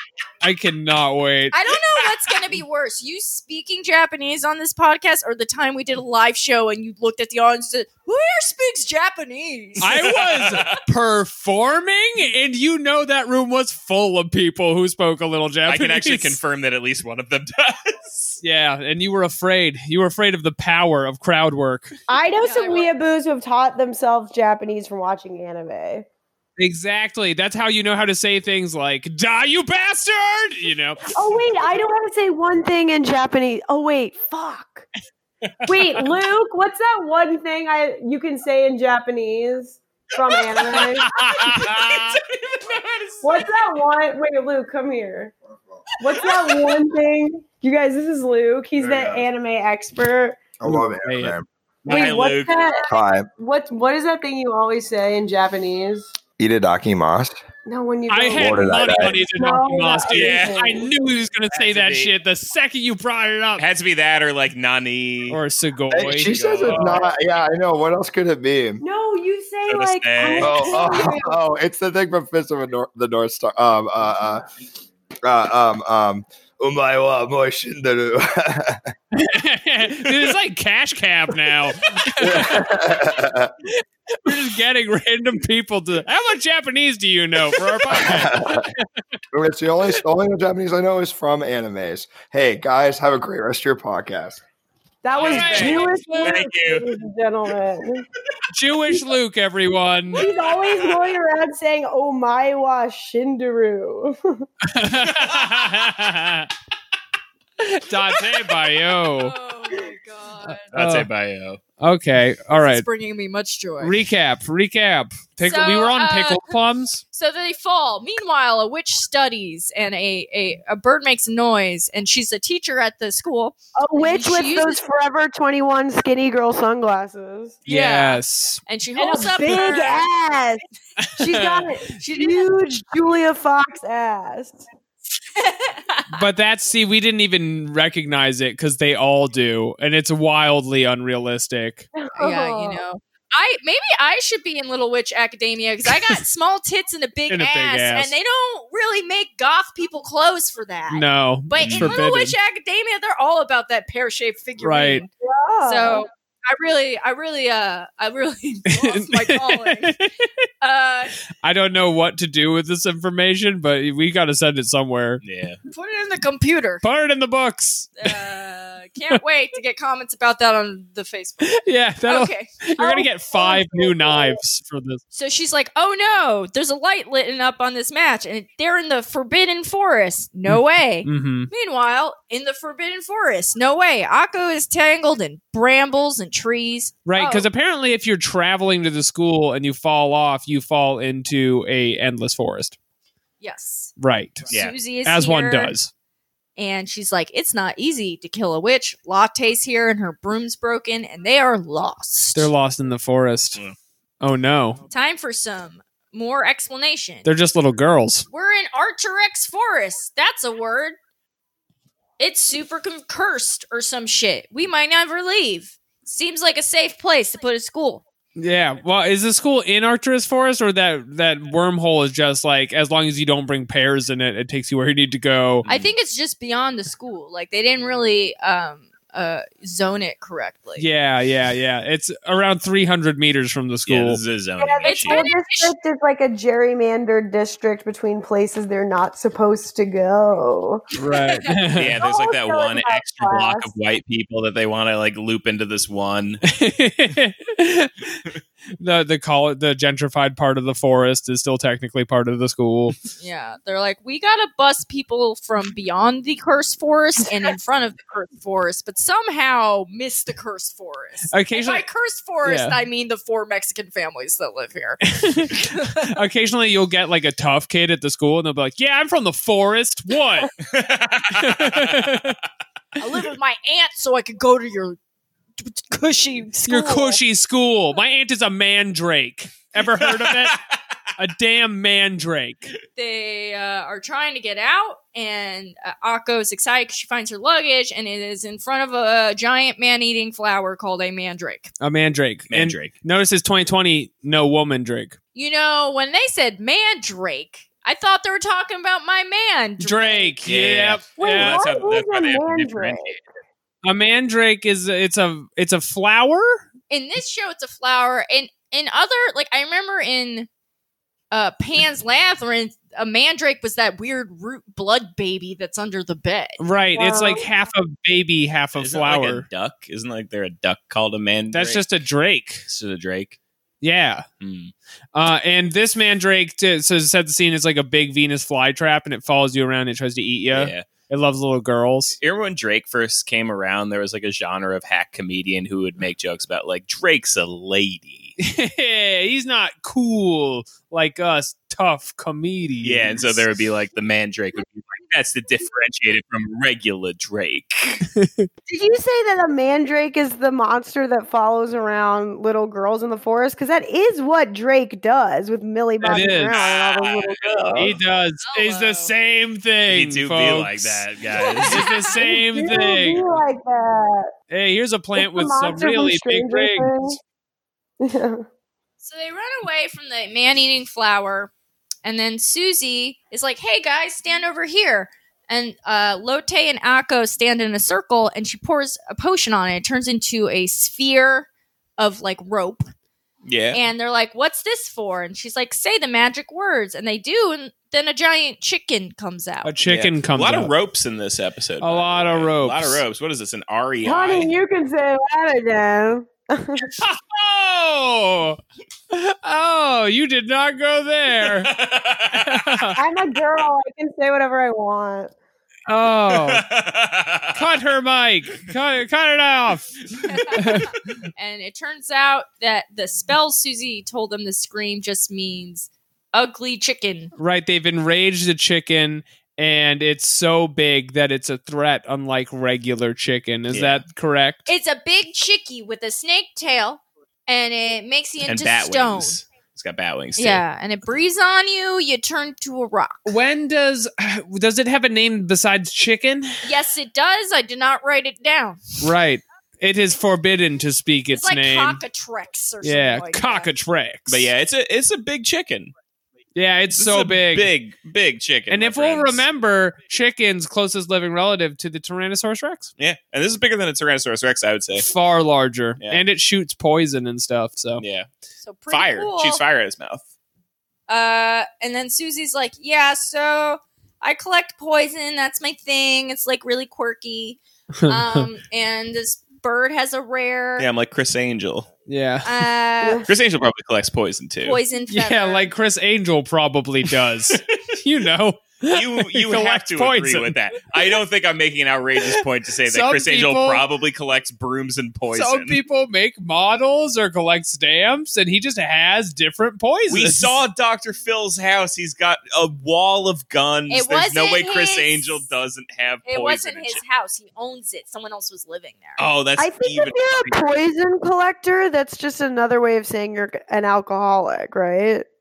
I cannot wait. I don't know what's going to be worse. You speaking Japanese on this podcast or the time we did a live show and you looked at the audience and said, "Who here speaks Japanese?" I was performing, and you know that room was full of people who spoke a little I Japanese. can actually confirm that at least one of them does. Yeah, and you were afraid. You were afraid of the power of crowd work. I know Yeah, I some wa- weeaboos who have taught themselves Japanese from watching anime. Exactly. That's how you know how to say things like "die, you bastard." You know. Oh wait, I know how to say one thing in Japanese. Oh wait, fuck. Wait, Luke, what's that one thing I you can say in Japanese from anime? What's that one? Wait, Luke, come here. What's that one thing? You guys, this is Luke. He's the Yeah. anime expert. I love Hey, anime. Wait, Hi, what's Luke. that? Hi, What what is that thing you always say in Japanese? Itadaki Mas. No, when you I go- had What did I money say? on Ethan No, Hawking Moss, dude. yeah. I knew he was going to say Had to that be. shit the second you brought it up. Had to be that or like Nani. Or Segoy. Hey, she says it's not. Yeah, I know. What else could it be? No, you say Gotta like say. I Oh, oh, am. oh, it's the thing from Fist of a Nor- the North Star. Um, uh, uh, uh, um, um, Umai wa moi shinderu. it's like cash cab now. We're just getting random people to. How much Japanese do you know for our podcast? it's the only, the only Japanese I know is from animes. Hey, guys, have a great rest of your podcast. That was Hey, Jewish Luke, Thank you. ladies and gentlemen. Jewish Luke, everyone. He's always going around saying "Oh my wa shindaru." Dante Bayo. Oh my god. That's Oh. a bio. Okay, all This is right. bringing me much joy. Recap, recap. Pickle. So, we were on uh, pickle plums. So they fall. Meanwhile, a witch studies and a, a, a bird makes a noise, and she's a teacher at the school. A witch with She those forever 21 skinny girl sunglasses. Yeah. Yes. And she And holds a up big her, ass. She's got a huge Julia Fox ass. But that's see, we didn't even recognize it because they all do, and it's wildly unrealistic. Uh-huh. Yeah, you know. I maybe I should be in Little Witch Academia because I got small tits and a, big, And a big ass, ass. and they don't really make goth people clothes for that. No, But it's in forbidden. Little Witch Academia, they're all about that pear shaped figurine. Right. Yeah. So I really, I really, uh, I really lost my calling. Uh, I don't know what to do with this information, but we got to send it somewhere. Yeah. put it in the computer. Put it in the books. Uh, can't wait to get comments about that on the Facebook. Yeah, that'll, Okay. Oh, you're gonna get five new knives for this. So she's like, "Oh no, there's a light litten up on this match, and they're in the Forbidden Forest. No way." Mm-hmm. Meanwhile, in the Forbidden Forest, no way. Akko is tangled in brambles and trees. Right, because Oh. apparently, if you're traveling to the school and you fall off, you fall into a endless forest. Yes. Right, Yeah. Susie is as one here, does. and she's like, "It's not easy to kill a witch. Latte's here, and her broom's broken, and they are lost. They're lost in the forest. Mm. Oh no, Time for some more explanation. they're just little girls. We're in Archerex Forest. That's a word. It's super con- cursed or some shit. We might never leave. Seems like a safe place to put a school. Yeah. Well, is the school in Arcturus Forest, or that that wormhole is just like as long as you don't bring pears in it, it takes you where you need to go. I think it's just beyond the school. Like they didn't really um uh zone it correctly. Yeah, yeah, yeah. It's around 300 meters from the Yeah, school. this is a zoning Yeah, the issue. school district is like a gerrymandered district between places they're not supposed to go. right. yeah, there's like that Also one in my extra block class. of white people that they want to like loop into this one. the the call the gentrified part of the forest is still technically part of the school. Yeah. They're like, we gotta bust people from beyond the cursed forest and in front of the cursed forest, but somehow miss the cursed forest. And Occasionally, by cursed forest, Yeah. I mean the four Mexican families that live here. occasionally you'll get like a tough kid at the school, and they'll be like, "Yeah, I'm from the forest. What?" I live with my aunt so I could go to your t- t- cushy school. Your cushy school. My aunt is a mandrake. Ever heard of it? a damn mandrake. They uh, are trying to get out, and uh, Akko's excited 'cause she finds her luggage, and it is in front of a giant man-eating flower called a mandrake. A mandrake. And Mandrake. notice it's 2020. No woman drake. You know, when they said mandrake, I thought they were talking about my man. Drake. Yeah. Yep. Wait, Yeah. that's what? how- Who's that's why a they have to mandrake? differentiate. A mandrake is it's a it's a flower. In this show, it's a flower, and in other, like I remember in uh, Pan's Labyrinth, a mandrake was that weird root blood baby that's under the bed. Right. It's Wow. like half a baby, half a Isn't it flower. Like a duck? Isn't like there a duck called a mandrake? That's just a drake. It's just a drake. Yeah. Hmm. Uh, and this mandrake to, so to set the scene is like a big Venus flytrap, and it follows you around and tries to eat you. Yeah. It loves little girls. You remember when Drake first came around? There was like a genre of hack comedian who would make jokes about like Drake's a lady. He's not cool like us, tough comedians. Yeah, and so there would be like the mandrake would be like, that's to differentiate it from regular Drake. Did you say that a mandrake is the monster that follows around little girls in the forest? Because that is what Drake does with Millie That Bobby is. Brown and all the little girls. He does. He's Hello. the same thing. You Oh. do folks. be like that, guys. It's the same You thing. do like that. Hey, here's a plant It's the with some monster from really big Stranger rings. Things. So they run away from the man eating flower, and then Susie is like, "Hey guys, stand over here." And uh, Lotte and Akko stand in a circle, and she pours a potion on it. It turns into a sphere of like rope, yeah. and they're like, "What's this for?" And she's like, "Say the magic words," and they do, and then a giant chicken comes out. A chicken Yeah. comes A lot out. of ropes in this episode. by the lot of way. ropes. A lot of ropes. What is this? An E REI? Honey, you can say that again. Oh, oh, you did not go there. I'm a girl. I can say whatever I want. Oh, cut her mic. Cut, cut it off. and it turns out that the spell Susie told them to scream just means ugly chicken. Right. They've enraged the chicken, and it's so big that it's a threat, unlike regular chicken. Is Yeah. that correct? It's a big chickie with a snake tail, and it makes you and into bat stone. wings. It's got bat wings. Too. Yeah, and it breathes on you. You turn to a rock. when does does it have a name besides chicken? Yes, it does. I did not write it down. Right. It is forbidden to speak its, It's, like name. cockatrix or yeah, something. like that. cockatrix. But yeah, it's a it's a big chicken. yeah, it's This is so a big. big, big chicken. and my if we'll friends. remember, chicken's closest living relative to the Tyrannosaurus Rex, yeah, and this is bigger than a Tyrannosaurus Rex, I would say. far larger, Yeah. and it shoots poison and stuff. So Yeah, So pretty fire Cool. shoots fire at his mouth. Uh, and then Susie's like, "Yeah, so I collect poison. That's my thing. It's like really quirky. Um, and this bird has a rare Yeah, I'm like Chris Angel. yeah, uh, Chris Angel probably collects poison too. poison feather. yeah, like Chris Angel probably does. you know, You He you have collects to agree poison. with that. I don't think I'm making an outrageous point to say that Some Chris Angel people- probably collects brooms and poison. some people make models or collect stamps, and he just has different poisons. we saw Dr. Phil's house. He's got a wall of guns. It There's no wasn't way Chris his- Angel doesn't have it poison. wasn't and his shit. house. He owns it. Someone else was living there. Oh, that's I think even if you're a poison collector, that's just another way of saying you're an alcoholic, right?